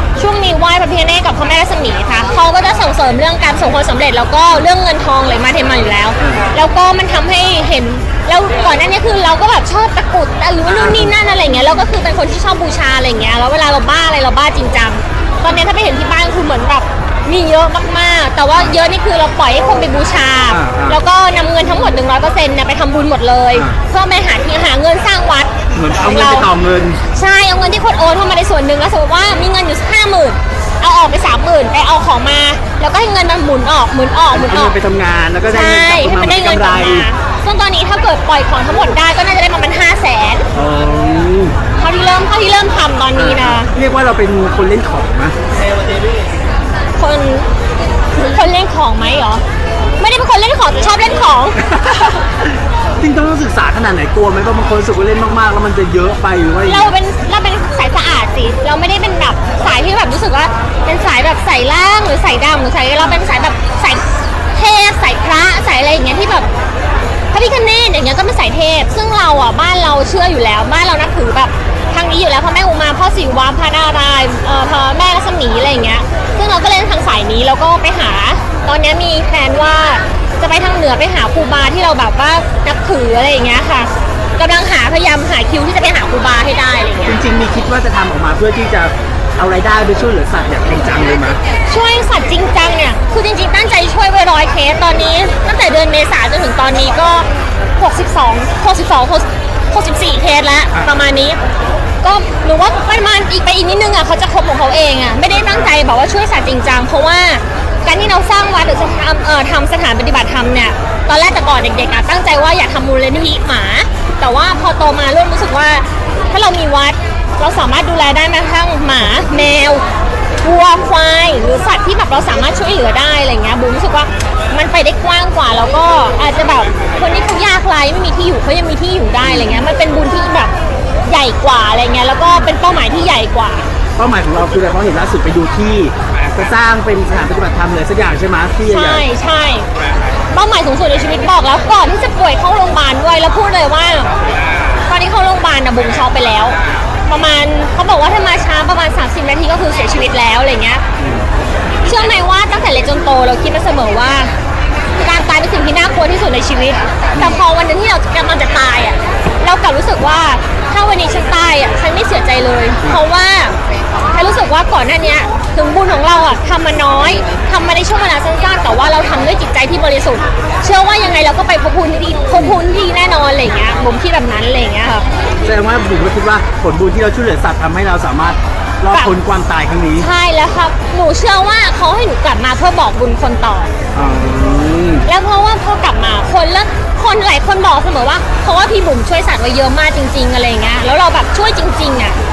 ช่วงนี้ไหว้พระพิฆเนศกับพระแม่รัศมีค่ะเขาก็จะส่งเสริมเรื่องการประสบความสำเร็จแล้วก็เรื่องเงินทองเลยมาเทมาอยู่แล้ว แล้วก็มันทำให้เห็นแล้วก่อนหน้านี้คือเราก็แบบชอบตะกรุดหรือว่านู่นนี่นั่นอะไรเงี้ยเราก็คือเป็นคนที่ชอบบูชาอะไรเงี้ยแล้วเวลาเราบ้าอะไรเราบ้าจริงจังตอนนี้ถ้าไปเห็นที่บ้านคือเหมือนแบบ มีเยอะมากๆ แต่ว่าเยอะนี่คือเราปล่อยให้คนไปบูชา อ่าอ่าแล้วก็นำเงินทั้งหมด 100%เนี่ยไปทำบุญหมดเลย อ่า เพื่อไปหาที่หาเงินสร้างวัดเหมือนเอาเงินไปต่อเงิน ใช่เอาเงินที่คนโอนเข้ามาในส่วนหนึ่งแล้วสมมติว่ามีเงินอยู่ห้าหมื่นเอาออกไปสามหมื่นไปเอาของมา แล้วก็ให้เงินมันหมุนออกหมุนออกหมุนเอาอเงิอก นไปทำงานแล้วก็ได้ใช่เงินกลับให้มามันได้เป็นเงินกำกไรลับมาซึ่งตอนนี้ถ้าเกิดปล่อยของทั้งหมดได้ก็น่าจะได้ประมาณห้าแสนอ๋อเท่าที่เริ่มเท่าที่เริ่มทำตอนนี้นะ เรียกว่าเราเป็นคนเล่นของนะ คนคนเล่นของไหมเหรอ ไม่ได้เป็นคนเล่นของแต่ชอบเล่นของ จริงต้องศึกษาขนาดนาดไหนกลัวไหมว่าบางคนรู้สึกว่าเล่นมากๆ แล้วมันจะเยอะไปหรือว่าอย่างเราเงี้ยเป็นเราเป็นสายสะอาดสิ เราไม่ได้เป็นแบบสายที่แบบรู้สึกว่าเป็นสายแบบใส่ล่างหรือใส่ดำหรือใส่เราเป็นสายแบบใส่เทพใส่พระใส่อะไรอย่างเงี้ยที่แบบพระพิคเนตอย่างเงี้ยก็เป็นสายเทพ ซึ่งเราอะบ้านเราเชื่ออยู่แล้ว บ้านเรานับถือแบบ ทางนี้อยู่แล้วพ่อแม่อุมาพ่อศิวะพระนารายณ์เอ่อพ่อแม่รัศมีอะไรอย่างเงี้ย ซึ่งเราก็เล่นทางสายนี้แล้วก็ไปหา ตอนเนี้ยมีแพลนว่าจะไปทางเหนือไปหาครูบาที่เราแบบว่านับถืออะไรอย่างเงี้ยค่ะกำลังหาพยายามหาคิวที่จะไปหาครูบาให้ได้อะไรอย่างเงี้ยจริงๆ มีคิดว่าจะทำออกมาเพื่อที่จะเอารายได้ไปช่วยเหลือสัตว์แบบจริงจังเลยมั้ยช่วยสัตว์จริงจังเนี่ย คือจริงๆ ตั้งใจช่วยไว้ร้อยเคสตอนนี้ ตั้งแต่เดือนเมษาจนถึงตอนนี้ก็ 62 62 64 เคสแล้วประมาณนี้ ก็หนูว่าประมาณอีกไปอีกนิดนึงอะเขาจะครบของเขาเองอะไม่ได้ตั้งใจแบบว่าช่วยสัตว์จริงจังเพราะว่าการที่เราสร้างวัดหรือจะทำเอ่อทำสถานปฏิบัติธรรมเนี่ยตอนแรกแต่ก่อนเด็กๆอะตั้งใจว่าอยากทำมูลนิธิหมา แต่ว่าพอโตมาเริ่มรู้สึกว่า ถ้าเรามีวัดเราสามารถดูแลได้แม้กระทั่งหมาแมววัวควายหรือสัตว์ที่แบบเราสามารถช่วยเหลือได้อะไรเงี้ยบูมรู้สึกว่ามันไปได้กว้างกว่าแล้วก็อาจจะแบบคนที่เขา ยากไร้ไม่มีที่อยู่เขายังมีที่อยู่ได้อะไรเงี้ยมันเป็นบุญที่แบบใหญ่กว่าอะไรเงี้ยแล้วก็เป็นเป้าหมายที่ใหญ่กว่า เป้าหมายของเราคืออะไรเพราะเห็นล่าสุดไปดูที่จะสร้างเป็นสถานปฏิบัติธรรมเลยสักอย่างใช่ไหมที่ใหใช่ญ่ใช่เป้าหมายสูงสุดในชีวิตบอกแล้วก่อนที่จะป่วยเข้าโรงพยาบาลด้วยแล้วพูดเลยว่า ตอนนี้เข้าโรงพยาบาลนะบุ๋มช็อกไปแล้ว ประมาณเขาบอกว่าถ้ามาช้าประมาณ 30 นาทีก็คือเสียชีวิตแล้วอะไรเงี้ยเชื่อไหมว่าตั้งแต่เล็กจนโตเราคิดมาเสมอว่า การตายเป็นสิ่งที่น่ากลัวที่สุดในชีวิต แต่พอวันนึงที่เรากำลังจะตายอะ เรากลับรู้สึกว่าถ้าวันนี้ฉันตายอะฉันไม่เสียใจเลย เพราะว่าฉันรู้สึกว่าก่อนหน้านี้ถึงบุญของเราอะทำมาน้อยทำมาในช่วงเวลาสั้นๆแต่ว่าเราทำด้วยจิตใจที่บริสุทธิ์ เชื่อว่ายังไงเราก็ไปพบภูมิที่ดีพบภูมิที่ดีแน่นอนอะไรอย่างเงี้ยผมคิดแบบนั้นอะไรอย่างเงี้ยค่ะแสดงว่าบุ๋มก็คิดว่าผลบุญที่เราช่วยเหลือสัตว์ทำให้เราสามารถ รอดพ้นความตายครั้งนี้ ใช่แล้วครับ หนูเชื่อว่าเขาให้หนูกลับมาเพื่อบอกบุญคนต่ออืมแล้วเพราะว่าพอกลับมาคนเลิกคนหลายคนบอกเสมอว่าเพราะว่าพี่บุ๋มช่วยสัตว์ไว้เยอะมากจริง ๆ อะไรอย่างเงี้ยแล้วเราแบบช่วยจริงๆอะ